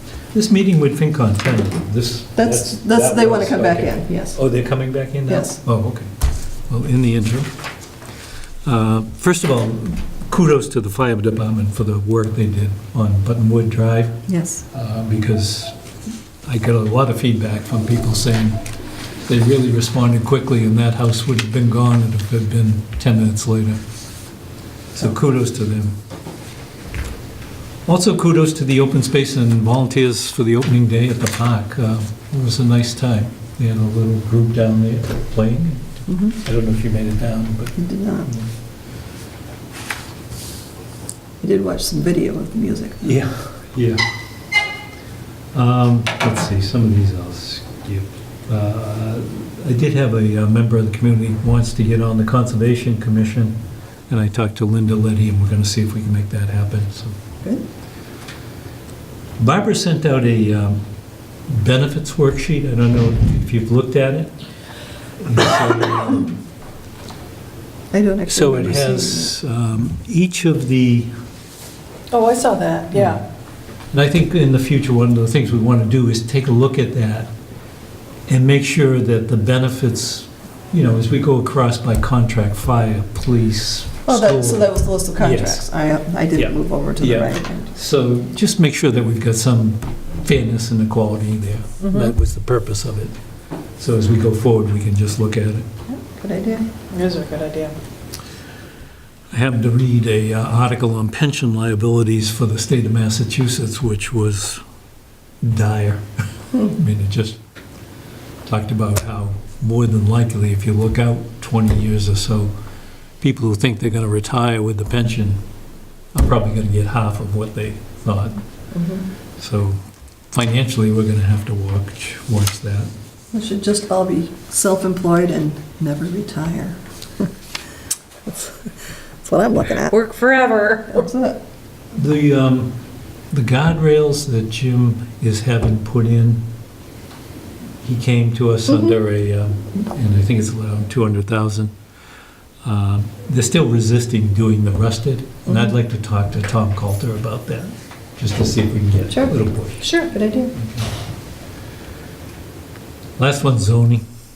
This meeting with FinCon, tell them, this... That's- that's- that they wanna was- come back okay. in, yes. Oh, they're coming back in now? Yes. Oh, okay. Well, in the interim. Uh, First of all, kudos to the fire department for the work they did on Buttonwood Drive, Yes. uh, because I got a lot of feedback from people saying they really responded quickly, and that house would have been gone if it had been 10 minutes later. So kudos to them. Also kudos to the open space and volunteers for the opening day at the park. Uh, It was a nice time. They had a little group down there playing. Mhm. I don't know if you made it down, but You did not. You did watch some video of the music. Yeah, yeah. Um, Let's see, some of these I'll skip. Uh, I did have a uh, member of the community who wants to get on the Conservation Commission, and I talked to Linda Liddy, and we're going to see if we can make that happen, so. Good. Barbara sent out a um, benefits worksheet, I don't know if you've looked at it. And so, um, I don't actually. So it remember seeing has um, each of the Oh, I saw that, yeah. And I think in the future, one of the things we want to do is take a look at that and make sure that the benefits, you know, as we go across by contract, fire, police, Oh, that, so that school. was the list of contracts. I, uh, I Yeah. didn't move over to the Yeah. right hand. So just make sure that we've got some fairness and equality there. Mhm. Mm-hmm. That was the purpose of it. So as we go forward, we can just look at it. Good idea. Those are Mm-hmm. a good idea. I happened to read a uh, article on pension liabilities for the state of Massachusetts, which was dire. I mean, it just talked about how more than likely, if you look out 20 years or so, people who think they're going to retire with the pension are probably going to get half of what they thought. Mhm. So financially, we're going to have to watch, watch that. We should just all be self-employed and never retire. That's that's what I'm looking at. Work forever. That's it. The, um, the guardrails that Jim is having put in, he came to us under a, um, and I think it's around 200,000. Um, They're still resisting doing the rusted, and I'd like to talk to Tom Coulter about that, just to see if we can get Sure. a little push. Sure. Good idea. Last one, zoning.